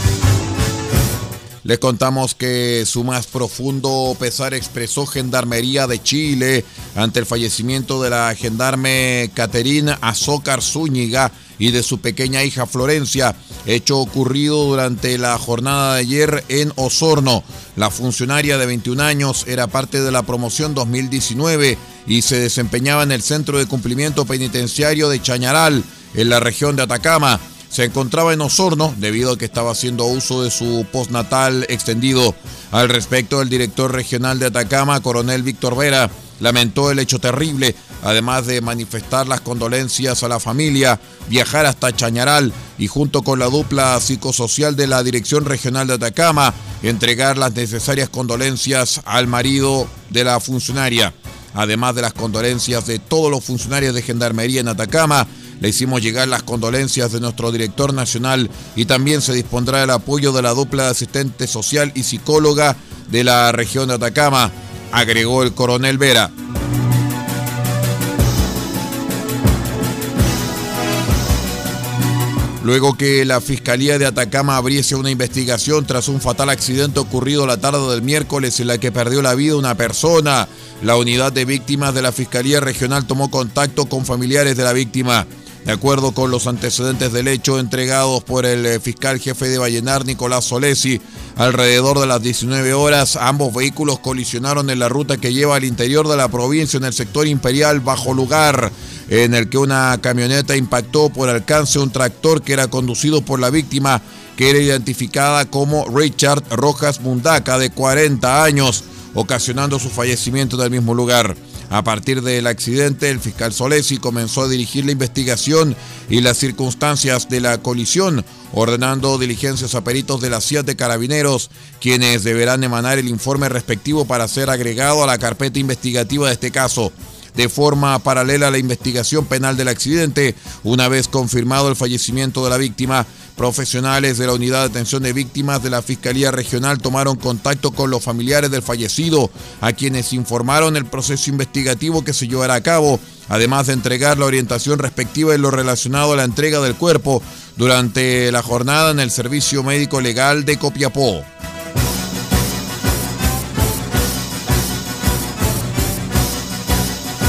Les contamos que su más profundo pesar expresó Gendarmería de Chile ante el fallecimiento de la gendarme Caterina Azócar Zúñiga y de su pequeña hija Florencia, hecho ocurrido durante la jornada de ayer en Osorno. La funcionaria de 21 años era parte de la promoción 2019 y se desempeñaba en el Centro de Cumplimiento Penitenciario de Chañaral, en la región de Atacama se encontraba en Osorno debido a que estaba haciendo uso de su postnatal extendido. Al respecto, el director regional de Atacama, coronel Víctor Vera, lamentó el hecho terrible, además de manifestar las condolencias a la familia, viajar hasta Chañaral y junto con la dupla psicosocial de la Dirección Regional de Atacama, entregar las necesarias condolencias al marido de la funcionaria. Además de las condolencias de todos los funcionarios de Gendarmería en Atacama, le hicimos llegar las condolencias de nuestro director nacional y también se dispondrá el apoyo de la dupla de asistente social y psicóloga de la región de Atacama, agregó el coronel Vera. Luego que la Fiscalía de Atacama abriese una investigación tras un fatal accidente ocurrido la tarde del miércoles en la que perdió la vida una persona, la unidad de víctimas de la Fiscalía Regional tomó contacto con familiares de la víctima. De acuerdo con los antecedentes del hecho entregados por el eh, fiscal jefe de Vallenar, Nicolás Solesi, alrededor de las 19 horas ambos vehículos colisionaron en la ruta que lleva al interior de la provincia en el sector imperial bajo lugar, en el que una camioneta impactó por alcance un tractor que era conducido por la víctima, que era identificada como Richard Rojas Mundaca, de 40 años, ocasionando su fallecimiento en el mismo lugar. A partir del accidente, el fiscal Solesi comenzó a dirigir la investigación y las circunstancias de la colisión, ordenando diligencias a peritos de la CIA de Carabineros, quienes deberán emanar el informe respectivo para ser agregado a la carpeta investigativa de este caso de forma paralela a la investigación penal del accidente. Una vez confirmado el fallecimiento de la víctima, profesionales de la Unidad de Atención de Víctimas de la Fiscalía Regional tomaron contacto con los familiares del fallecido, a quienes informaron el proceso investigativo que se llevará a cabo, además de entregar la orientación respectiva en lo relacionado a la entrega del cuerpo durante la jornada en el Servicio Médico Legal de Copiapó.